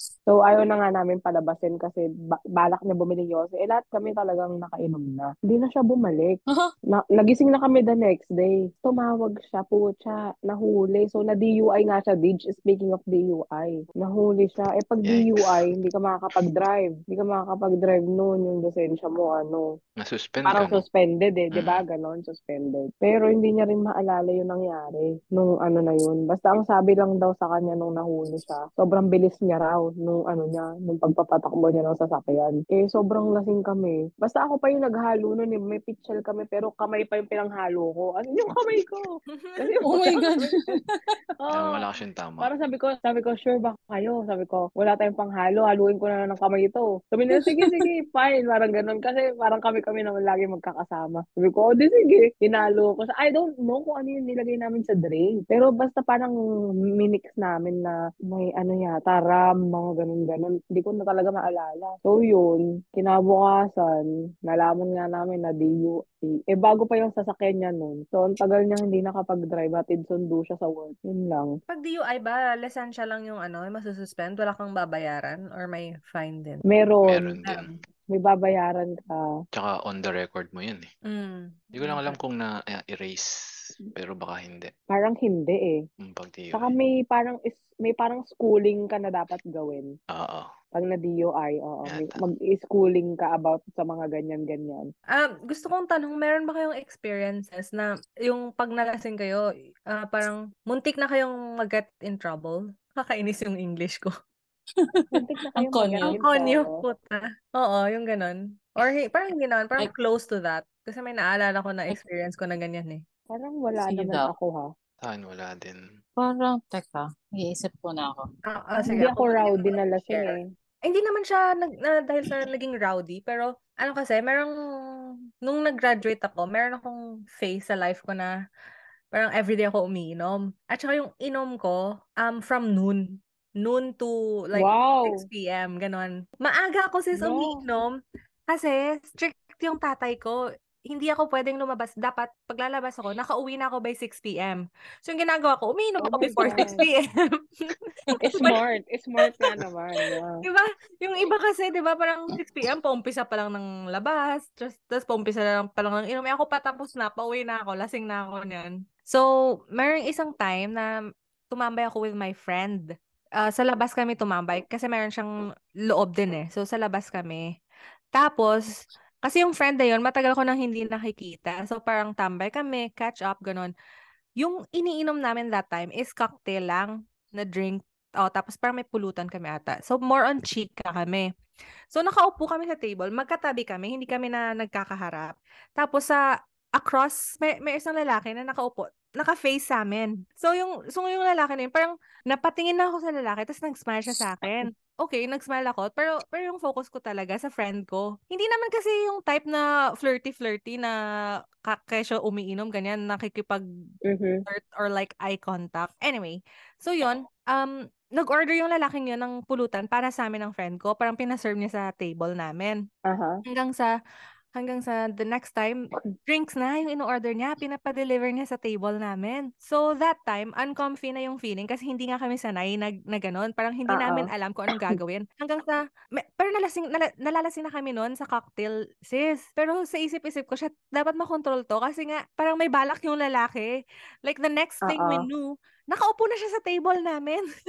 So, ayaw na nga namin palabasin kasi ba- balak niya bumili yosi. Eh, lahat kami talagang nakainom na. Hindi na siya bumalik. Na, nagising na kami the next day. Tumawag siya, putya, nahuli. So, na-DUI nga siya, Dij, speaking of DUI. Nahuli siya. Eh pag. DUI, hindi ka makakapag-drive. Hindi ka makakapag-drive noon yung lisensya mo, ano. Na-suspend Parang ka, no? suspended eh, di ba? Mm. Ganon, suspended. Pero hindi niya rin maalala yung nangyari nung ano na yun. Basta ang sabi lang daw sa kanya nung nahuli siya, sobrang bilis niya raw nung ano niya, nung pagpapatakbo niya ng sasakyan. Eh, sobrang lasing kami. Basta ako pa yung naghalo nun eh. May pitchel kami, pero kamay pa yung pinanghalo ko. Ano yung kamay ko? Kasi Oh my God. Kaya Oo. malakas yung tama. Parang sabi ko, sabi ko, sure ba kayo? Sabi ko, wala tayong panghalo, haluin ko na lang ng kamay ito. Sabi nila, sige, sige, fine. Parang ganun. Kasi parang kami-kami naman lagi magkakasama. Sabi ko, oh, di sige. Hinalo ko. I don't know kung ano yung nilagay namin sa drink. Pero basta parang minix namin na may ano yata, ram, mga ganun-ganun. Hindi ko na talaga maalala. So yun, kinabukasan, nalaman nga namin na DUI. Eh, bago pa yung sasakyan niya nun. So, ang tagal niya hindi nakapag-drive. Hatid sundo siya sa work. Yun lang. Pag DUI ba, lisensya lang yung ano, masususpend? Wala kang babayaran? Or may fine din? Meron. Meron din. May babayaran ka. Tsaka on the record mo yun eh. Mm. Hindi ko lang alam kung na-erase. Pero baka hindi. Parang hindi eh. Yung pag DUI. Saka may parang is, may parang schooling ka na dapat gawin. Oo. Pag na DUI, oo. May- Yata. Mag-schooling ka about sa mga ganyan-ganyan. Ah, gusto kong tanong, meron ba kayong experiences na yung pag nalasing kayo, ah, parang muntik na kayong mag-get in trouble? Kakainis yung English ko. Muntik na Ang konyo. Ang konyo, puta. Oo, yung ganun. Or hi- parang naman, parang Ay- close to that. Kasi may naalala ko na experience ko na ganyan eh. Parang wala Sige naman daw. ako ha. Saan wala din. Parang, teka, iisip ko na ako. Ah, ah, sige, Hindi ako rowdy na lasing eh. Eh, Hindi naman siya nag, na, dahil sa naging rowdy, pero ano kasi, merong, nung nag-graduate ako, meron akong phase sa life ko na parang everyday ako umiinom. At saka yung inom ko, um, from noon. Noon to like Wow! 6 p.m. Ganon. Maaga ako sis No. umiinom kasi strict yung tatay ko. Hindi ako pwedeng lumabas. Dapat, paglalabas ako, nakauwi na ako by 6 p.m. So, yung ginagawa ko, umiinom Oh ako before 6 God. p.m. Eh, smart. Smart nga naman. Yeah. Diba? Yung iba kasi, diba, parang 6 p.m., paumpisa pa lang ng labas, tapos, tapos paumpisa na lang pa lang ng inom. Eh, ako patapos na, pauwi na ako, lasing na ako niyan. So, mayroong isang time na tumambay ako with my friend. Ah, sa labas kami tumambay kasi meron siyang loob din eh. So, sa labas kami. Tapos, kasi yung friend na yun, matagal ko nang hindi nakikita. So, parang tambay kami, catch up, ganon. Yung iniinom namin that time is cocktail lang na drink. Oh, tapos parang may pulutan kami ata. So, more on chika kami. So, nakaupo kami sa table. Magkatabi kami. Hindi kami na nagkakaharap. Tapos, sa across, may, may isang lalaki na nakaupo. Naka-face sa amin. So, yung, so, yung lalaki na yun, parang napatingin na ako sa lalaki, tapos nag-smile siya sa akin. Okay, nag-smile ako. Pero, pero yung focus ko talaga sa friend ko. Hindi naman kasi yung type na flirty-flirty na ka- kesyo umiinom, ganyan, nakikipag Mhm. flirt or like eye contact. Anyway, so yon um, nag-order yung lalaking yun ng pulutan para sa amin ng friend ko. Parang pinaserve niya sa table namin. Aha. Hanggang sa, hanggang sa the next time, drinks na yung in-order niya, pinapadeliver niya sa table namin. So that time, uncomfy na yung feeling kasi hindi nga kami sanay na, na ganun. Parang hindi Oo. namin alam kung anong gagawin. Hanggang sa, may- pero nalasing, nala, nalalasing na kami noon sa cocktail, sis. Pero sa isip-isip ko siya, dapat makontrol to kasi nga, parang may balak yung lalaki. Like the next thing we Oo. knew, nakaupo na siya sa table namin.